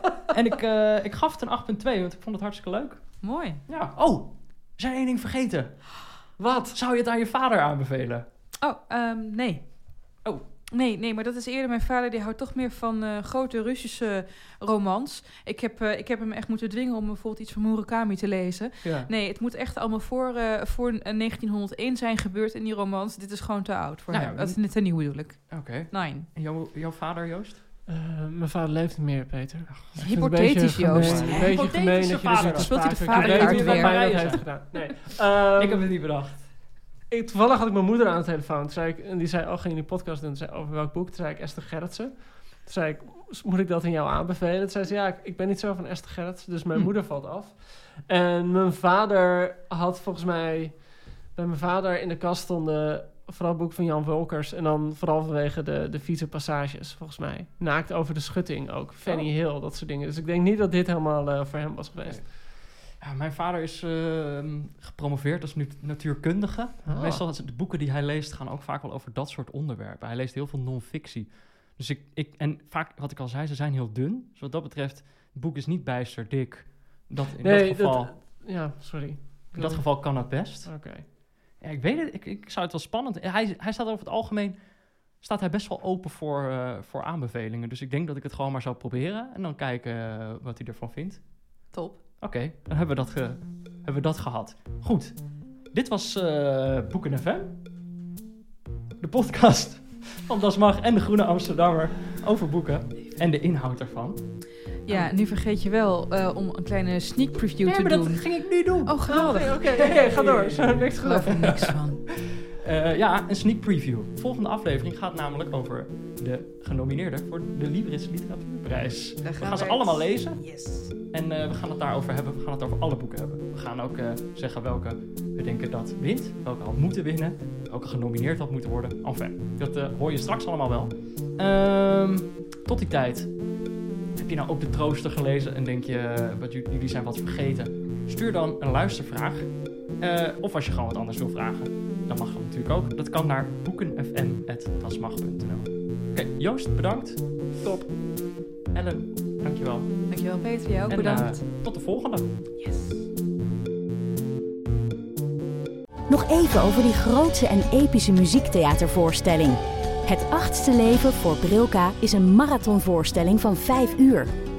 en ik, eh, ik gaf het een 8,2, want ik vond het hartstikke leuk. Mooi. Ja. Oh, zijn één ding vergeten. Wat? Zou je het aan je vader aanbevelen? Oh, ehm, nee. Oh. Nee, nee, maar dat is eerder mijn vader. Die houdt toch meer van eh, grote Russische romans. Ik heb, eh, ik heb hem echt moeten dwingen om bijvoorbeeld iets van Murakami te lezen. Ja. Nee, het moet echt allemaal voor, eh, voor eh, 1901 zijn gebeurd in die romans. Dit is gewoon te oud voor Nou hem. ja, Dat is niet te nieuw bedoel ik. Oké. Nine. En jouw, jouw vader, Joost? Eh, mijn vader leeft niet meer, Peter. Ik vind het een Hypothetisch, beetje gemeen- Joost. Een beetje gemeen dat je vader. dit zo Speelt hij de wat weer? mij dat heeft gedaan. Nee. Ehm, ik heb het niet bedacht. ik- toevallig had ik mijn moeder aan de telefoon. Toen zei ik, en die zei, oh, gaan jullie podcast doen? Toen zei, over welk boek? Toen zei ik, Esther Gerritsen. Toen zei ik, moet ik dat in jou aanbevelen? Toen zei ze, ja, ik, ik ben niet zo van Esther Gerritsen. Dus mijn Hm. moeder valt af. En mijn vader had volgens mij... Bij mijn vader in de kast stonden vooral het boek van Jan Wolkers. En dan vooral vanwege de, de vieze passages, volgens mij. Naakt over de schutting ook. Fanny Oh. Hill, dat soort dingen. Dus ik denk niet dat dit helemaal eh, voor hem was geweest. Ja, mijn vader is ehm, gepromoveerd als nu- natuurkundige. Ah. Meestal de boeken die hij leest gaan ook vaak wel over dat soort onderwerpen. Hij leest heel veel non-fictie. Dus ik, ik, en vaak, wat ik al zei, ze zijn heel dun. Dus wat dat betreft, het boek is niet bijster dik. Dat, in Nee, dat geval, dat- Ja, sorry. in dat geval kan het best. Oké. Ja, ik weet het, ik, ik zou het wel spannend... Hij, hij staat over het algemeen... Staat hij best wel open voor, eh, voor aanbevelingen. Dus ik denk dat ik het gewoon maar zou proberen. En dan kijken eh, wat hij ervan vindt. Top. Oké, dan hebben we, dat ge- hebben we dat gehad. Goed, dit was eh Boeken FM. De podcast van Das Mag en de Groene Amsterdammer over boeken en de inhoud ervan. Ja, nu vergeet je wel eh, om een kleine sneak preview Nee, te maar doen. dat ging ik nu doen. Oh, geweldig. Oké, oké, ga door. Zo, niks Ik geloof er niks van. Eh, ja, een sneak preview. De volgende aflevering gaat namelijk over de genomineerden voor de Libris Literatuurprijs. Daar We gaan ze allemaal lezen Yes. en eh, we gaan het daarover hebben. We gaan het over alle boeken hebben. We gaan ook eh, zeggen welke we denken dat wint, welke had moeten winnen, welke genomineerd had moeten worden. Enfin, dat eh, hoor je straks allemaal wel. Ehm, tot die tijd, heb je nou ook de trooster gelezen en denk je, eh, wat, j- jullie zijn wat vergeten? Stuur dan een luistervraag. Eh, of als je gewoon wat anders wil vragen, dan mag dat natuurlijk ook. Dat kan naar boekenfm.dasmag.nl Oké, Joost, bedankt. Top. Ellen, dankjewel. Dankjewel Peter, jou ook En, bedankt. eh, tot de volgende. yes. Nog even over die grootse en epische muziektheatervoorstelling. Het achtste leven voor Brilka is een marathonvoorstelling van 5 uur.